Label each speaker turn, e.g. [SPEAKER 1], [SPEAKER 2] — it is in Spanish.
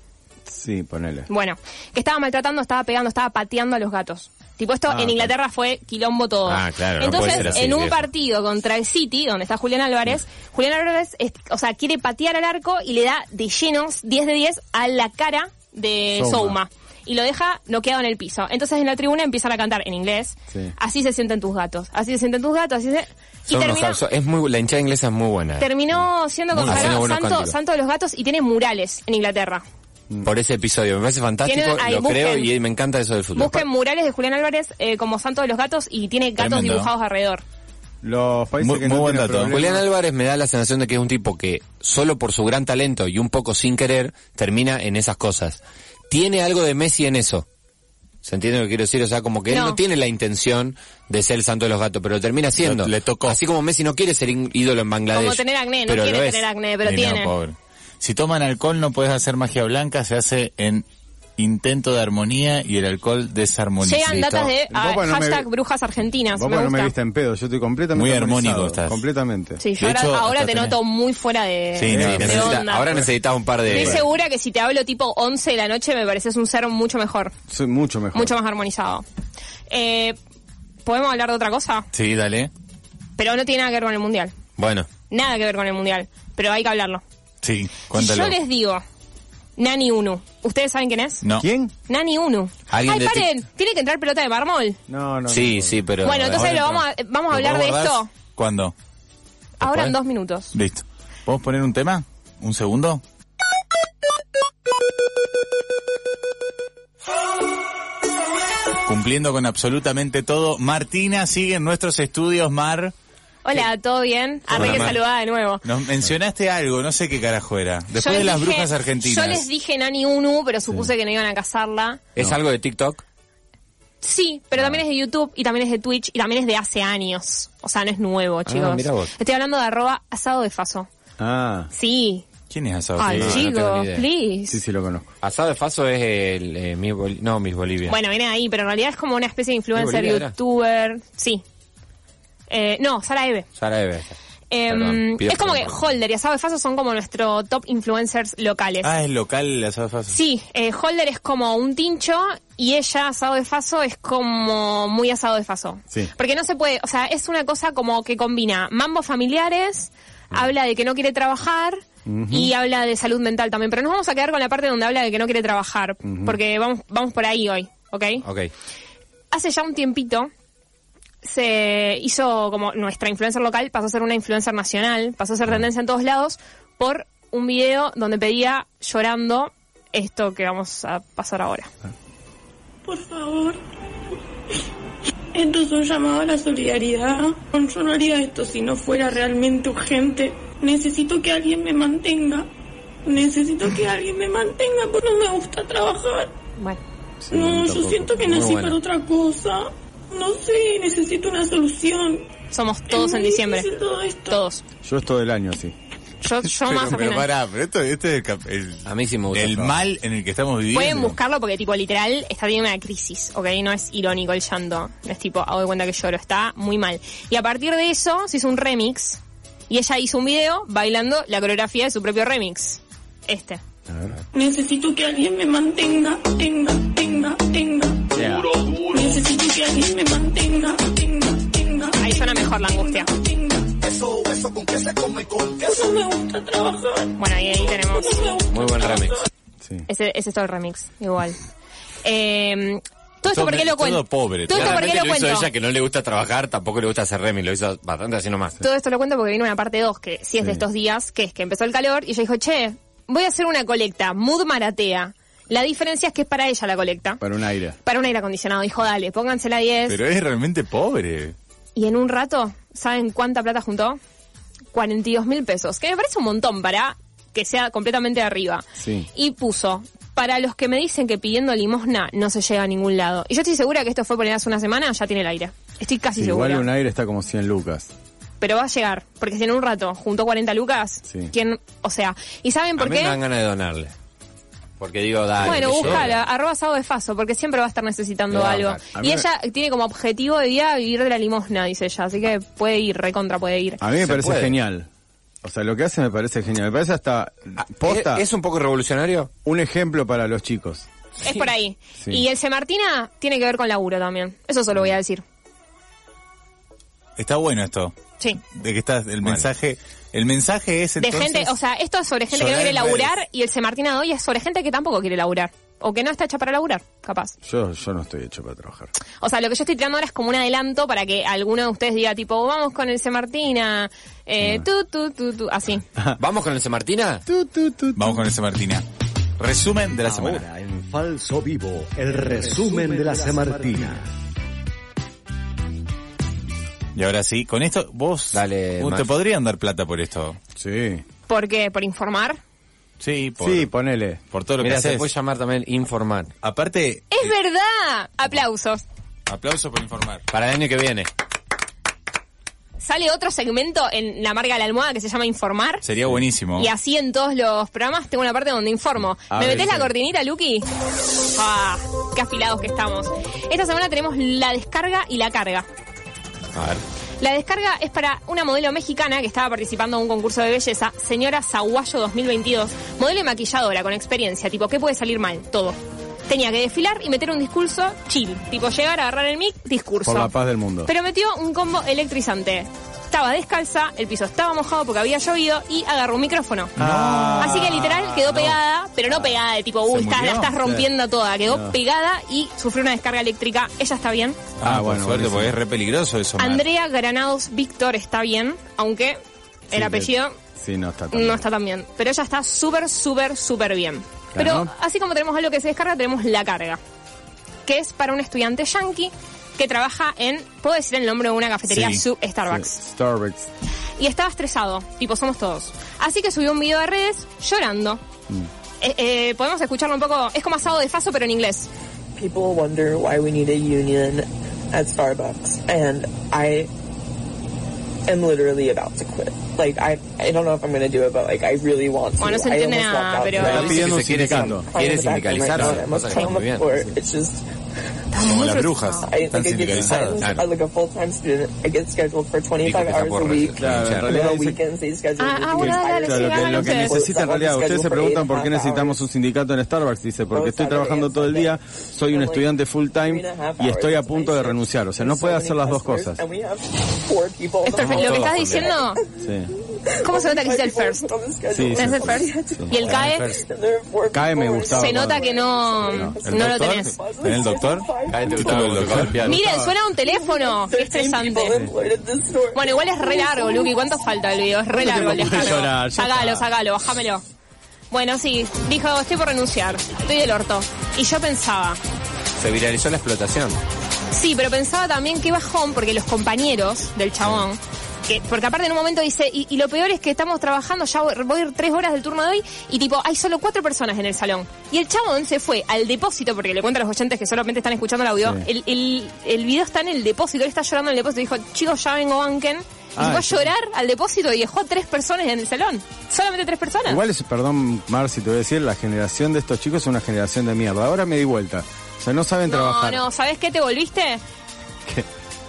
[SPEAKER 1] Sí, ponele.
[SPEAKER 2] Bueno, que estaba maltratando, estaba pegando, estaba pateando a los gatos. Tipo, esto
[SPEAKER 1] Ah,
[SPEAKER 2] en
[SPEAKER 1] ok.
[SPEAKER 2] Inglaterra fue quilombo todo.
[SPEAKER 3] Ah, claro, no
[SPEAKER 2] Entonces,
[SPEAKER 3] puede ser así,
[SPEAKER 2] en un
[SPEAKER 3] viejo. Mm.
[SPEAKER 2] partido contra el City, donde está Julián Álvarez, Julián Álvarez, es- o sea, quiere patear al arco y le da de llenos 10 de 10 a la cara de
[SPEAKER 1] Souma.
[SPEAKER 2] Souma. Y lo deja noqueado en el piso. Entonces, en la tribuna empiezan a cantar en inglés.
[SPEAKER 1] Sí.
[SPEAKER 2] Así se sienten tus gatos. Así se sienten tus gatos. Así se... Y
[SPEAKER 3] Son unos
[SPEAKER 2] termina-
[SPEAKER 3] abs- es muy, la hinchada inglesa es muy buena.
[SPEAKER 2] terminó siendo
[SPEAKER 3] Muy haciendo
[SPEAKER 2] consagrado
[SPEAKER 3] buenos
[SPEAKER 2] santo,
[SPEAKER 3] cánticos.
[SPEAKER 2] santo de los gatos y tiene murales en Inglaterra.
[SPEAKER 3] Por ese episodio. Me parece fantástico,
[SPEAKER 2] Tienen- ahí,
[SPEAKER 3] lo creo
[SPEAKER 2] busquen.
[SPEAKER 3] y me encanta eso del fútbol.
[SPEAKER 2] Busquen murales de Julián Álvarez eh, como santo de los gatos y tiene gatos
[SPEAKER 4] Tremendo.
[SPEAKER 2] dibujados alrededor.
[SPEAKER 1] Los países
[SPEAKER 4] Muy-
[SPEAKER 1] que
[SPEAKER 4] muy
[SPEAKER 1] no
[SPEAKER 4] buen
[SPEAKER 1] tienen
[SPEAKER 4] dato.
[SPEAKER 1] problemas-
[SPEAKER 3] Julián Álvarez me da la sensación de que es un tipo que solo por su gran talento y un poco sin querer termina en esas cosas. Tiene algo de Messi en eso. ¿Se entiende lo que quiero decir? O sea, como que él
[SPEAKER 2] No.
[SPEAKER 3] no tiene la intención de ser el santo de los gatos, pero lo termina siendo.
[SPEAKER 4] Lo- le tocó.
[SPEAKER 3] Así como Messi no quiere ser in- ídolo en Bangladesh.
[SPEAKER 2] Como tener acné, no
[SPEAKER 3] pero
[SPEAKER 2] quiere
[SPEAKER 3] lo es.
[SPEAKER 2] tener acné, Eh, pero
[SPEAKER 4] Y no,
[SPEAKER 2] tiene.
[SPEAKER 4] pobre. Si toman alcohol no puedes hacer magia blanca, se hace en intento de armonía y el alcohol desarmoniza.
[SPEAKER 2] Llegan
[SPEAKER 4] Listo.
[SPEAKER 2] datas de
[SPEAKER 1] Vos,
[SPEAKER 2] ah,
[SPEAKER 1] bueno, no me
[SPEAKER 2] hashtag
[SPEAKER 1] vi-
[SPEAKER 2] brujas argentinas.
[SPEAKER 1] Vos
[SPEAKER 2] me
[SPEAKER 1] porque no me
[SPEAKER 2] gusta.
[SPEAKER 1] viste en pedo, yo estoy completamente
[SPEAKER 4] Muy armónico
[SPEAKER 1] armonizado,
[SPEAKER 4] estás.
[SPEAKER 1] Completamente.
[SPEAKER 2] Sí, yo
[SPEAKER 4] De
[SPEAKER 2] ahora,
[SPEAKER 4] hecho,
[SPEAKER 2] ahora
[SPEAKER 4] hasta
[SPEAKER 2] te
[SPEAKER 4] tenés-
[SPEAKER 2] noto muy fuera de,
[SPEAKER 4] Sí,
[SPEAKER 3] Sí,
[SPEAKER 2] de
[SPEAKER 4] no,
[SPEAKER 3] Eh, necesita-
[SPEAKER 2] onda.
[SPEAKER 3] ahora necesitas un par de...
[SPEAKER 2] Estoy segura que si te hablo tipo 11 de la noche me pareces un ser mucho mejor,
[SPEAKER 1] Soy mucho mejor.
[SPEAKER 2] mucho más armonizado. Eh, ¿Podemos hablar de otra cosa?
[SPEAKER 4] Sí, dale.
[SPEAKER 2] Pero no tiene nada que ver con el mundial.
[SPEAKER 3] Bueno,
[SPEAKER 2] Nada que ver con el mundial. Pero hay que hablarlo.
[SPEAKER 4] Sí,
[SPEAKER 2] Si
[SPEAKER 4] cuéntalo.
[SPEAKER 2] yo les digo Nani Unu, ¿ustedes saben quién es?
[SPEAKER 4] No.
[SPEAKER 1] ¿Quién?
[SPEAKER 2] Nani Unu. Ay,
[SPEAKER 3] Alguien de
[SPEAKER 2] paren, tiene que entrar pelota de mármol.
[SPEAKER 1] No, no.
[SPEAKER 3] sí,
[SPEAKER 1] no.
[SPEAKER 3] sí, pero...
[SPEAKER 2] bueno, entonces
[SPEAKER 4] ahora
[SPEAKER 2] lo vamos a, eh,
[SPEAKER 4] entramos.
[SPEAKER 2] vamos a
[SPEAKER 4] ¿Lo
[SPEAKER 2] hablar de
[SPEAKER 4] guardás?
[SPEAKER 2] esto
[SPEAKER 4] ¿Cuándo?
[SPEAKER 2] ahora
[SPEAKER 4] podés?
[SPEAKER 2] en dos minutos.
[SPEAKER 4] Listo. ¿Podemos poner un tema? ¿Un segundo? Cumpliendo con absolutamente todo, Martina sigue en nuestros estudios, Mar.
[SPEAKER 2] Hola, ¿todo bien? Arre
[SPEAKER 4] Hola,
[SPEAKER 2] que
[SPEAKER 4] Mar.
[SPEAKER 2] saludada de nuevo.
[SPEAKER 4] Nos mencionaste algo, no sé qué carajo era. Después
[SPEAKER 2] Yo
[SPEAKER 4] de
[SPEAKER 2] les
[SPEAKER 4] las
[SPEAKER 2] dije-
[SPEAKER 4] brujas argentinas.
[SPEAKER 2] Yo les dije Nani Unu, pero supuse que no iban a casarla.
[SPEAKER 3] ¿Es algo de TikTok?
[SPEAKER 2] Sí, pero también es de YouTube y también es de Twitch y también es de hace años. O sea, no es nuevo, chicos.
[SPEAKER 3] mira vos.
[SPEAKER 2] Estoy hablando de arroba asado de faso.
[SPEAKER 1] Ah,
[SPEAKER 2] Sí.
[SPEAKER 4] ¿Quién es Asado?
[SPEAKER 2] Ay,
[SPEAKER 3] no, no
[SPEAKER 2] chicos,
[SPEAKER 3] tengo ni idea.
[SPEAKER 2] please.
[SPEAKER 1] sí, sí lo conozco.
[SPEAKER 3] Asado de Faso es el... eh, Miss Bol- no, Miss Bolivia.
[SPEAKER 2] Bueno, viene ahí, pero en realidad es como una especie de influencer,
[SPEAKER 3] Bolivia era?
[SPEAKER 2] youtuber. Sí. Eh, no, Sara Eve.
[SPEAKER 3] Sara Eve.
[SPEAKER 2] Eh,
[SPEAKER 3] Perdón, pido
[SPEAKER 2] es como que
[SPEAKER 3] perdón.
[SPEAKER 2] Holder y Asado de Faso son como nuestro top influencers locales.
[SPEAKER 4] Ah, es local el Asado Faso.
[SPEAKER 2] Sí, eh, Holder es como un tincho y ella, Asado de Faso, es como muy Asado de Faso.
[SPEAKER 1] Sí.
[SPEAKER 2] Porque no se puede, o sea, es una cosa como que combina mambos familiares, habla de que no quiere trabajar y habla de salud mental también. Pero nos vamos a quedar con la parte donde habla de que no quiere trabajar, porque vamos, vamos por ahí hoy, ¿ok?
[SPEAKER 3] Ok.
[SPEAKER 2] hace ya un tiempito se hizo como nuestra influencer local pasó a ser una influencer nacional, pasó a ser tendencia en todos lados por un video donde pedía llorando esto que vamos a pasar ahora.
[SPEAKER 5] Por favor. Esto es un llamado a la solidaridad. Yo no haría esto si no fuera realmente urgente. Necesito que alguien me mantenga. Necesito que alguien me mantenga porque no me gusta trabajar.
[SPEAKER 2] Bueno,
[SPEAKER 5] No, yo siento que nací
[SPEAKER 3] Muy buena.
[SPEAKER 5] para otra cosa. No sé, necesito una solución.
[SPEAKER 2] somos
[SPEAKER 5] Es
[SPEAKER 2] todos
[SPEAKER 5] muy
[SPEAKER 2] en diciembre,
[SPEAKER 5] difícil todo esto.
[SPEAKER 2] todos.
[SPEAKER 1] Yo es todo el año así.
[SPEAKER 2] Yo, yo más
[SPEAKER 4] pero
[SPEAKER 2] apenas.
[SPEAKER 4] pará, pero esto, esto es el, cap- el-
[SPEAKER 1] Ah,
[SPEAKER 3] A mí sí me gusta
[SPEAKER 4] el
[SPEAKER 3] trabajar.
[SPEAKER 4] mal en el que estamos viviendo.
[SPEAKER 2] Pueden buscarlo porque tipo literal está teniendo una crisis, ¿ok? No es irónico el llanto, no es tipo hago de cuenta que lloro, está muy mal. Y a partir de eso se hizo un remix y ella hizo un video bailando la coreografía de su propio remix. Este.
[SPEAKER 5] Necesito que alguien me mantenga, tenga, tenga, tenga.
[SPEAKER 1] Yeah.
[SPEAKER 5] Necesito que alguien me mantenga, tenga, tenga.
[SPEAKER 2] Ahí suena mejor la angustia.
[SPEAKER 5] Tenga. No me gusta trabajar.
[SPEAKER 2] Bueno, y ahí tenemos.
[SPEAKER 5] No me gusta
[SPEAKER 3] Muy buen remix.
[SPEAKER 1] Sí.
[SPEAKER 2] Ese, ese es todo el remix, igual. Eh, Todo esto porque lo
[SPEAKER 4] todo
[SPEAKER 2] cuento.
[SPEAKER 4] pobre,
[SPEAKER 2] Todo esto porque
[SPEAKER 3] Claramente
[SPEAKER 2] lo,
[SPEAKER 3] lo hizo
[SPEAKER 2] cuento.
[SPEAKER 3] ella que no le gusta trabajar, tampoco le gusta hacer remi, lo hizo bastante así nomás.
[SPEAKER 2] Todo esto lo cuento porque viene una parte 2, que sí es de estos días, que es que empezó el calor y ella dijo, che, voy a hacer una colecta, mood maratea. La diferencia es que es para ella la colecta.
[SPEAKER 1] Para un aire.
[SPEAKER 2] Para un aire acondicionado. Dijo, dale, pónganse la 10.
[SPEAKER 4] Pero es realmente pobre.
[SPEAKER 2] Y en un rato, ¿saben cuánta plata juntó? 42 mil pesos, que me parece un montón para que sea completamente de arriba.
[SPEAKER 1] Sí.
[SPEAKER 2] Y puso, para los que me dicen que pidiendo limosna no se llega a ningún lado. Y yo estoy segura que esto fue poner hace una semana, ya tiene el aire. Estoy casi
[SPEAKER 1] igual
[SPEAKER 2] segura.
[SPEAKER 1] un aire está como 100 lucas.
[SPEAKER 2] Pero va a llegar, porque si en un rato juntó 40 lucas,
[SPEAKER 1] Sí.
[SPEAKER 2] ¿quién? O sea, ¿y saben por
[SPEAKER 3] a mí
[SPEAKER 2] qué?
[SPEAKER 3] me dan ganas de donarle. Porque digo, dale.
[SPEAKER 2] Bueno,
[SPEAKER 3] que
[SPEAKER 2] buscala,
[SPEAKER 3] llegue.
[SPEAKER 2] arroba sábado de Faso, porque siempre va a estar necesitando
[SPEAKER 3] Me va a
[SPEAKER 2] algo.
[SPEAKER 3] bajar.
[SPEAKER 1] A mí
[SPEAKER 2] Y
[SPEAKER 1] me-
[SPEAKER 2] ella tiene como objetivo de vida vivir de la limosna, dice ella, así que puede ir, recontra puede ir.
[SPEAKER 1] A mí me
[SPEAKER 3] Se
[SPEAKER 1] parece
[SPEAKER 3] puede.
[SPEAKER 1] genial. O sea, lo que hace me parece genial. Me parece hasta Ah, posta
[SPEAKER 3] Ah, ¿Es, es un poco revolucionario?
[SPEAKER 1] un ejemplo para los chicos.
[SPEAKER 2] Es por ahí.
[SPEAKER 1] Sí.
[SPEAKER 2] Y el C. Martina tiene que ver con laburo también. Eso solo voy a decir.
[SPEAKER 4] Está bueno esto.
[SPEAKER 2] Sí.
[SPEAKER 4] De que estás, el mensaje, el mensaje es
[SPEAKER 2] De
[SPEAKER 4] entonces,
[SPEAKER 2] gente, o sea, esto es sobre gente que no
[SPEAKER 4] llorar
[SPEAKER 2] quiere
[SPEAKER 4] en redes.
[SPEAKER 2] laburar y el C. Martina de hoy es sobre gente que tampoco quiere laburar. O que no está hecha para laburar, capaz.
[SPEAKER 1] Yo, yo no estoy hecho para trabajar.
[SPEAKER 2] O sea, lo que yo estoy tirando ahora es como un adelanto para que alguno de ustedes diga, tipo, vamos con el C. Martina, eh, tú, tú, tú, tú, así.
[SPEAKER 3] ¿Vamos con el C. Martina?
[SPEAKER 4] vamos con ese Martina. Resumen
[SPEAKER 1] Ah,
[SPEAKER 4] de la semana.
[SPEAKER 6] Ahora en Falso Vivo, el resumen de la Semartina.
[SPEAKER 4] Y ahora sí, con esto vos,
[SPEAKER 3] Dale,
[SPEAKER 4] vos te
[SPEAKER 3] Max.
[SPEAKER 4] podrían dar plata por esto.
[SPEAKER 1] Sí.
[SPEAKER 2] ¿Por qué? ¿Por informar?
[SPEAKER 4] Sí, por,
[SPEAKER 1] Sí, ponele.
[SPEAKER 4] por todo lo
[SPEAKER 3] Mira,
[SPEAKER 4] que
[SPEAKER 3] se
[SPEAKER 4] haces.
[SPEAKER 3] puede llamar también informar.
[SPEAKER 4] Aparte, eh,
[SPEAKER 2] ¡Es verdad! Aplausos.
[SPEAKER 4] aplauso por informar.
[SPEAKER 3] Para el año que viene.
[SPEAKER 2] Sale otro segmento en la marca de la almohada que se llama Informar.
[SPEAKER 4] Sería buenísimo.
[SPEAKER 2] Y así en todos los programas tengo una parte donde informo.
[SPEAKER 1] A
[SPEAKER 2] ¿Me
[SPEAKER 1] ver,
[SPEAKER 2] metés la
[SPEAKER 1] sí.
[SPEAKER 2] cortinita, Luqui? ¡Ah! ¡Qué afilados que estamos! Esta semana tenemos la descarga y la carga.
[SPEAKER 3] A ver.
[SPEAKER 2] La descarga es para una modelo mexicana que estaba participando en un concurso de belleza, señora Zaguayo 2022, modelo y maquilladora con experiencia, tipo, ¿qué puede salir mal? Todo. Tenía que desfilar y meter un discurso chill, tipo llegar, agarrar el mic, discurso.
[SPEAKER 1] Por la paz del mundo.
[SPEAKER 2] Pero metió un combo electrizante. Estaba descalza, el piso estaba mojado porque había llovido y agarró un micrófono. Así que literal quedó pegada, pero no pegada de tipo, uy,
[SPEAKER 4] ¿Se
[SPEAKER 2] estás- la
[SPEAKER 4] murió?
[SPEAKER 2] estás rompiendo toda. Quedó pegada y sufrió una descarga eléctrica. Ella está bien.
[SPEAKER 4] Ah,
[SPEAKER 1] Ah,
[SPEAKER 4] bueno,
[SPEAKER 1] bueno,
[SPEAKER 4] suerte,
[SPEAKER 1] buenísimo.
[SPEAKER 4] porque es re peligroso eso. Mar.
[SPEAKER 2] Andrea Granados Víctor está bien, aunque el
[SPEAKER 1] Sí,
[SPEAKER 2] apellido
[SPEAKER 1] que- Sí, no está tan
[SPEAKER 2] no
[SPEAKER 1] bien.
[SPEAKER 2] está tan bien. Pero ella está súper, súper, súper bien.
[SPEAKER 1] Claro.
[SPEAKER 2] Pero así como tenemos algo que se descarga, tenemos la carga, que es para un estudiante yankee que trabaja en, puedo decir el nombre de una cafetería,
[SPEAKER 4] Sí,
[SPEAKER 2] Sub Starbucks.
[SPEAKER 1] Sí, Starbucks.
[SPEAKER 2] Y estaba estresado, tipo somos todos. Así que subió un video de redes llorando.
[SPEAKER 1] Mm.
[SPEAKER 2] Eh, eh, Podemos escucharlo un poco, es como asado de faso, pero en inglés.
[SPEAKER 7] people wonder why we need a union at Starbucks, and I am literally about to quit. Like I, I don't know if I'm gonna do it, but like I really want to.
[SPEAKER 2] Bueno, no se
[SPEAKER 7] I
[SPEAKER 2] entiende
[SPEAKER 7] almost
[SPEAKER 2] nada,
[SPEAKER 7] walked out
[SPEAKER 2] pero-
[SPEAKER 7] today.
[SPEAKER 1] Está
[SPEAKER 3] dice que
[SPEAKER 1] pidiendo un
[SPEAKER 3] se quiere
[SPEAKER 1] sindicato.
[SPEAKER 3] sin-
[SPEAKER 7] Crying
[SPEAKER 3] Quiere
[SPEAKER 7] in the bathroom
[SPEAKER 3] sindicalizar,
[SPEAKER 7] right now, and
[SPEAKER 3] cosa
[SPEAKER 7] I'm
[SPEAKER 3] que está
[SPEAKER 7] crying on
[SPEAKER 3] muy
[SPEAKER 7] the
[SPEAKER 3] bien.
[SPEAKER 7] floor. It's just
[SPEAKER 4] Como las brujas.
[SPEAKER 7] I
[SPEAKER 4] Están
[SPEAKER 7] didn't think I could. I
[SPEAKER 4] sindicalizadas.
[SPEAKER 7] was
[SPEAKER 3] claro.
[SPEAKER 7] like a full time student. I get scheduled for
[SPEAKER 3] Dijo
[SPEAKER 7] 25
[SPEAKER 3] que está
[SPEAKER 7] hours a
[SPEAKER 3] por
[SPEAKER 7] week.
[SPEAKER 3] renunciar.
[SPEAKER 1] Claro, en
[SPEAKER 7] And then
[SPEAKER 1] realidad
[SPEAKER 7] on
[SPEAKER 1] dice-
[SPEAKER 7] weekends they schedule
[SPEAKER 2] Ah,
[SPEAKER 7] me
[SPEAKER 2] ah,
[SPEAKER 7] to
[SPEAKER 2] bueno,
[SPEAKER 7] do
[SPEAKER 2] dale,
[SPEAKER 1] Claro, lo que,
[SPEAKER 2] sí,
[SPEAKER 7] entire
[SPEAKER 1] lo que
[SPEAKER 2] háganlo ustedes.
[SPEAKER 1] necesita en realidad, ustedes se preguntan por qué necesitamos un sindicato en Starbucks, dice, porque estoy trabajando todo el día, soy un estudiante full time y estoy a punto de renunciar. O sea, no puede hacer las dos cosas.
[SPEAKER 7] And we have four people
[SPEAKER 2] Es perfecto. Lo que estás diciendo,
[SPEAKER 1] Sí.
[SPEAKER 2] ¿cómo se nota que es el first?
[SPEAKER 1] Sí,
[SPEAKER 2] Es el first. Y el CAE
[SPEAKER 1] Cae me gustaba.
[SPEAKER 2] se nota que no, no lo
[SPEAKER 4] doctor?
[SPEAKER 2] tenés.
[SPEAKER 4] ¿Tenés el doctor?
[SPEAKER 3] Cállate,
[SPEAKER 4] ¿El
[SPEAKER 3] Gustavo,
[SPEAKER 4] título del doctor?
[SPEAKER 3] Gustavo.
[SPEAKER 2] Miren, suena un teléfono, qué estresante. Bueno, igual es re largo, Luqui, ¿cuánto falta el video? Es re largo el
[SPEAKER 1] tiempo puede
[SPEAKER 2] descargo.
[SPEAKER 1] llorar? Ya
[SPEAKER 2] Sacalo,
[SPEAKER 1] está.
[SPEAKER 2] sacalo, bájamelo. Bueno, sí, dijo, estoy por renunciar, estoy del orto. Y yo pensaba,
[SPEAKER 3] Se viralizó la explotación.
[SPEAKER 2] Sí, pero pensaba también que bajón, porque los compañeros del chabón, que, porque aparte en un momento dice, y, y lo peor es que estamos trabajando, ya voy, voy a ir tres horas del turno de hoy, y tipo, hay solo cuatro personas en el salón. Y el chabón se fue al depósito, porque le cuento a los oyentes que solamente están escuchando el audio, el, el, el video está en el depósito, él está llorando en el depósito, dijo, chicos, ya vengo banquen. Y
[SPEAKER 1] Ah,
[SPEAKER 2] fue a
[SPEAKER 1] sí.
[SPEAKER 2] llorar al depósito y dejó a tres personas en el salón. Solamente tres personas.
[SPEAKER 1] Igual es, perdón, Mar, si te voy a decir, la generación de estos chicos es una generación de mierda. Ahora me di vuelta. O sea, no saben
[SPEAKER 2] No,
[SPEAKER 1] trabajar.
[SPEAKER 2] no, ¿sabes qué te volviste?
[SPEAKER 1] ¿Qué?